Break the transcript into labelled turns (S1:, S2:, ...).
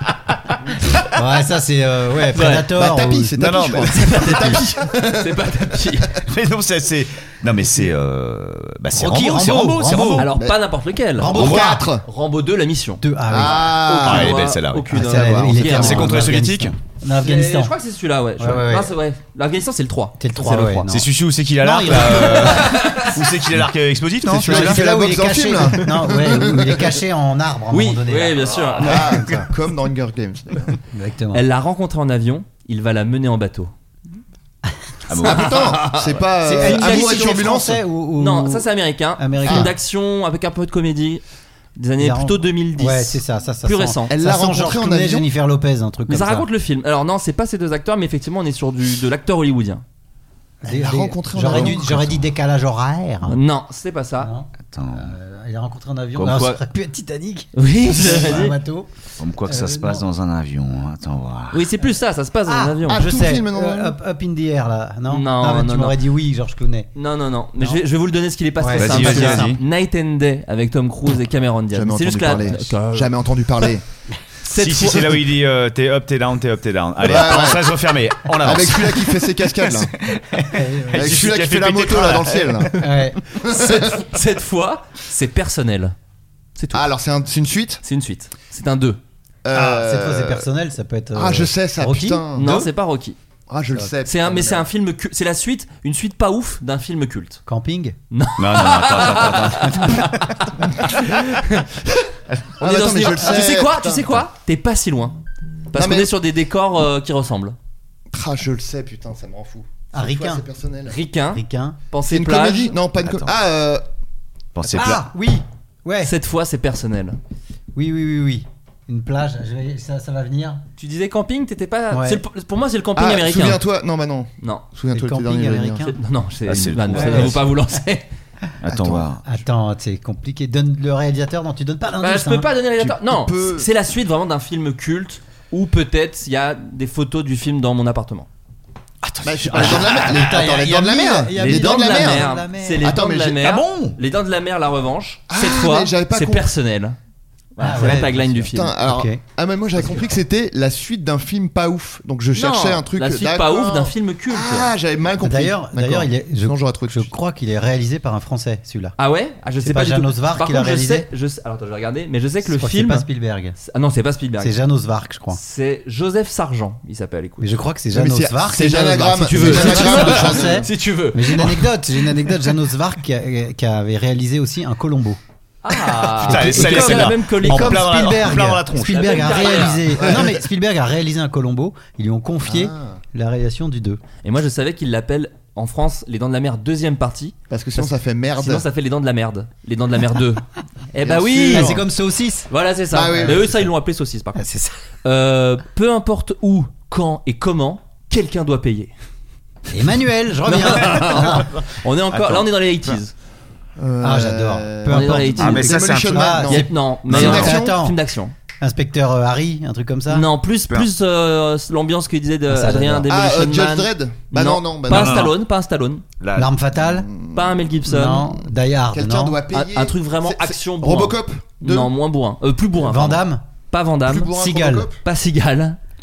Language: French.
S1: ouais, ça c'est euh, ouais, Predator.
S2: Bah,
S1: ou-
S2: tapis, c'est tapis,
S3: non,
S2: je
S3: mais-
S2: crois. C'est tapis.
S4: C'est pas tapis.
S3: Mais non, c'est- c'est. Non, mais c'est. euh, Bah, c'est
S1: Rocky,
S3: Rambo, c'est
S1: Rambo,
S3: Rambo, c'est Rambo.
S4: Alors, pas n'importe lequel.
S2: Rambo 4.
S4: Rambo 2, la mission.
S1: Deux, ah,
S2: Ah,
S3: Ah, elle est
S4: Aucune
S3: belle,
S4: loi,
S3: celle-là, oui.
S4: aucune
S1: Ah,
S4: loi.
S1: celle-là, elle- il était
S4: Guerre.
S1: en-
S3: C'est contre les
S1: en
S3: soviétiques
S1: oui. En Afghanistan.
S4: Je crois que c'est celui-là, ouais. Je
S1: Ouais,
S4: crois-
S1: ouais,
S4: Ah,
S1: ouais.
S4: c'est vrai. L'Afghanistan, c'est le 3.
S1: C'est le 3, ouais.
S3: C'est Sucy où c'est qu'il a
S1: Non,
S3: l'arc
S1: il-
S3: là, euh, Où c'est qu'il a l'arc explosif, non
S2: C'est celui-là
S1: Ah,
S2: qui fait la
S1: où il est
S2: boxe en
S1: caché.
S2: film là.
S1: Non, ouais, où il est caché en arbre à un
S4: Oui,
S1: moment donné.
S4: oui,
S1: là.
S4: bien sûr.
S2: Ah, putain, comme dans Hunger Games.
S1: Exactement.
S4: Elle l'a rencontré en avion, il va la mener en bateau.
S3: Ah bon.
S2: Ah putain, c'est pas
S1: C'est
S2: euh,
S1: une
S2: Amour et
S1: version
S2: Turbulence.
S1: français ou, ou-
S4: Non, ça c'est américain.
S1: Américain.
S4: Film
S1: Ah.
S4: d'action avec un peu de comédie des années
S1: Il a
S4: plutôt 2010.
S1: Ouais, c'est ça, ça, ça
S4: Plus
S1: sent-
S4: récent.
S2: Elle
S1: ça
S2: l'a
S1: sent
S2: rencontré
S1: George
S2: en
S1: Clooney,
S2: avion
S1: Jennifer Lopez, un truc
S4: Mais
S1: comme
S4: ça
S1: ça.
S4: raconte le film. Alors non, c'est pas ces deux acteurs, mais effectivement on est sur du, de l'acteur hollywoodien.
S1: Des-
S2: l'a
S1: des-
S2: rencontré en
S1: J'aurais
S2: avion.
S1: dû- J'aurais dit décalage horaire.
S4: Non, c'est pas ça.
S1: Non.
S3: Attends,
S1: Euh, il a rencontré en avion.
S3: Comme
S1: Non,
S3: quoi-
S1: ça aurait pu être Titanic.
S4: Oui, je
S1: Sur
S4: l'avais
S1: un
S4: dit.
S1: bateau.
S3: comme quoi que ça
S1: Euh,
S3: se passe
S1: non.
S3: dans un avion. hein, Attends, voir.
S4: Oui, c'est plus ça, ça se passe dans un avion.
S2: ah,
S1: je
S2: tout
S1: sais.
S2: film, non,
S1: Euh,
S2: non, non.
S1: up, up in the air là, non
S4: Non,
S1: Ah, mais
S4: non,
S1: tu
S4: non.
S1: m'aurais dit oui, George Clooney.
S4: Non, non, non. Mais
S1: Non.
S4: Je, vais, je vais vous le donner ce qu'il est pas
S1: Ouais,
S4: très
S3: vas-y,
S4: simple.
S3: vas-y,
S4: C'est
S3: vas-y.
S4: simple. Night and Day avec Tom Cruise et Cameron Diaz.
S2: Jamais
S4: C'est
S2: entendu
S4: juste que la-
S2: parler. Jamais entendu parler.
S4: Cette
S3: si, si,
S4: fois-
S3: c'est là où il dit euh, t'es up, t'es down, t'es up, t'es down. Allez,
S2: Ouais,
S3: on
S2: ouais.
S3: se refermé. On avance.
S2: Avec celui-là qui fait ses cascades là. Avec
S3: Celui
S2: celui-là
S3: qui a
S2: qui
S3: fait
S2: fait la
S3: péter
S2: moto
S3: le
S2: là
S3: train,
S2: dans le ciel. là.
S1: Ouais.
S4: cette, cette fois, c'est personnel. C'est tout.
S2: Ah, alors c'est un- c'est une suite
S4: C'est une suite. C'est un 2.
S1: Ah, cette fois,
S2: Euh,
S1: c'est personnel, ça peut être.
S2: Ah,
S1: euh,
S2: je sais ça,
S1: Rocky
S2: putain.
S4: Non, c'est pas Rocky.
S2: Ah, je le sais.
S4: C'est un, mais c'est un film. cu- C'est la suite, une suite pas ouf d'un film culte.
S1: Camping
S3: Non, non, non, attends, attends, attends.
S4: On est
S2: Ah, mais
S4: dans
S2: Ah, attends,
S4: ce
S2: mais je
S4: niveau-
S2: le sais.
S4: tu sais quoi Tu
S2: putain.
S4: sais quoi T'es pas si loin. Parce
S2: Non,
S4: qu'on
S2: mais-
S4: est sur des décors euh, qui ressemblent.
S2: Ah, je le sais, putain, ça me rend fou.
S1: Ah,
S2: Cette fois,
S1: Riquin.
S2: C'est personnel.
S4: Riquin,
S1: Riquin.
S2: C'est
S4: pensée
S2: une
S4: plage.
S2: comédie Non, pas une comédie.
S3: Attends.
S2: Ah, euh,
S3: Pensez plat.
S1: Ah, oui
S2: Eh.
S1: Ouais
S4: Cette fois, c'est personnel.
S1: Oui, oui, oui, oui. Une plage, je vais- ça, ça va venir.
S4: Tu disais camping, t'étais pas.
S1: Ouais.
S4: c'est le- pour moi, c'est le camping
S2: ah,
S4: américain.
S2: souviens-toi. Non, bah non.
S4: Non.
S2: Souviens-toi
S1: C'est
S2: le
S1: camping
S2: dernier je vais dire.
S1: américain.
S4: C'est- Non, non, c'est
S3: Ah, c'est
S4: une vanne,
S3: le-
S4: ça
S1: Ouais.
S4: ne vaut pas vous lancer.
S3: Attends, voir.
S1: Attends, c'est compliqué. Donne le réalisateur, non, tu donnes pas
S4: Bah,
S1: l'indice.
S4: je peux
S1: hein.
S4: pas donner les dates. Non,
S2: peux-
S4: c'est la suite vraiment d'un film culte où peut-être il y a des photos du film dans mon appartement.
S2: Bah, je sais pas, les dents de la mer. Les- Attends, les dents de la mer.
S1: Il y a Les
S2: dents de la mer.
S1: de la mer.
S4: C'est les
S2: Attends,
S4: dents
S2: mais
S4: de la
S2: j'ai-
S4: mer.
S3: Ah bon
S4: Les dents de la mer, la revanche.
S2: Ah,
S4: Cette
S2: mais
S4: fois,
S2: j'avais pas
S4: c'est
S2: compris.
S4: personnel. Voilà,
S1: Ah
S4: c'est la
S1: ouais,
S4: tagline du film.
S2: Putain, alors.
S1: Ok.
S2: Ah, mais moi j'avais compris que c'était la suite d'un film pas ouf. Donc je cherchais
S4: Non,
S2: un truc.
S4: La suite pas
S2: d'accord.
S4: ouf d'un film culte.
S2: Ah, j'avais mal compris.
S1: D'ailleurs, d'ailleurs, il est- je-
S2: Sinon, j'aurais trouvé
S1: Je
S2: que
S1: crois qu'il est réalisé par un Français, celui-là.
S4: Ah ouais Ah, je
S1: C'est
S4: sais
S1: pas
S4: pas, du
S1: Jan
S4: tout.
S1: Osvar
S4: Par
S1: qui l'a
S4: contre, je
S1: réalisé
S4: sais, je sais- alors, attends, je vais regarder, mais je sais que
S1: Je
S4: le
S1: crois
S4: film.
S1: C'est pas Spielberg.
S4: c'est- Ah non, c'est pas Spielberg.
S1: C'est Jeanne Vark, je crois.
S4: C'est Joseph Sargent, il s'appelle, écoute.
S1: Mais je crois que c'est
S2: Non, mais
S1: Jeanne
S2: c'est-
S1: Vark.
S2: c'est l'anagramme.
S1: Si tu
S2: C'est
S1: veux,
S2: l'anagramme de
S1: français.
S4: Si tu veux.
S1: Mais j'ai une anecdote, j'ai une anecdote, Jeanne Vark qui, a- qui avait réalisé aussi un Colombo.
S4: Ah
S3: Putain, elle est
S4: Et
S3: salée,
S4: comme
S3: celle-là.
S4: la même colline.
S3: En
S1: Comme
S3: plein dans la- en
S1: Spielberg,
S3: plein dans la tronche.
S1: Spielberg
S4: La
S1: a
S4: même carrière.
S1: réalisé. Non mais Spielberg a réalisé un Colombo. Ils lui ont confié
S2: Ah.
S1: la réalisation du 2.
S4: Et moi, je savais qu'il l'appelle en France Les Dents de la Mer deuxième partie.
S2: Parce que sinon ça fait merde.
S4: Sinon, ça fait Les Dents de la Merde. Les Dents de la Mer 2. eh bah
S2: Bien
S4: oui
S2: sûr.
S1: Ah, c'est comme saucisse.
S4: Voilà, c'est ça.
S2: Ah oui,
S4: Mais
S2: oui,
S4: eux, ça, ils l'ont appelé saucisse, par contre.
S1: c'est ça.
S4: Euh, peu importe où, quand et comment, quelqu'un doit payer.
S1: Emmanuel, je reviens.
S4: On est encore.
S3: Attends.
S4: Là, on est dans les 80s.
S1: Ah, j'adore. Peu
S4: on est dans
S1: importe.
S4: les 80s.
S3: Ah, mais ça, c'est un
S2: Euh, Demolition
S3: truc-
S2: Man,
S1: Ah,
S2: non.
S4: Il y a- Non, mais
S1: Film
S4: un
S1: d'action. Attends.
S4: film d'action.
S1: Inspecteur euh, Harry, un truc comme ça.
S4: Non, plus,
S3: Plein.
S4: plus euh, l'ambiance que disait de
S1: Ah, ça,
S4: Adrien
S1: j'adore.
S2: Ah, euh,
S4: Demolition
S2: Judge
S4: Man.
S2: Dredd Bah non, non, bah
S4: pas
S2: non.
S4: un Stallone, pas un Stallone,
S3: Là,
S1: L'arme fatale.
S4: pas un Mel Gibson.
S1: Non. Die Hard.
S2: Quelqu'un
S1: non.
S2: doit
S4: Un,
S2: payer.
S4: Ah, un truc vraiment
S2: C'est- c'est-
S4: action bourrin.
S2: Robocop deux
S4: Non, moins bourrin. Euh, plus bourrin.
S1: Van
S4: pardon.
S1: Damme.
S4: Pas Van Damme.
S2: Plus bourrin que
S1: Seagal.
S2: Robocop
S4: Pas Seagal.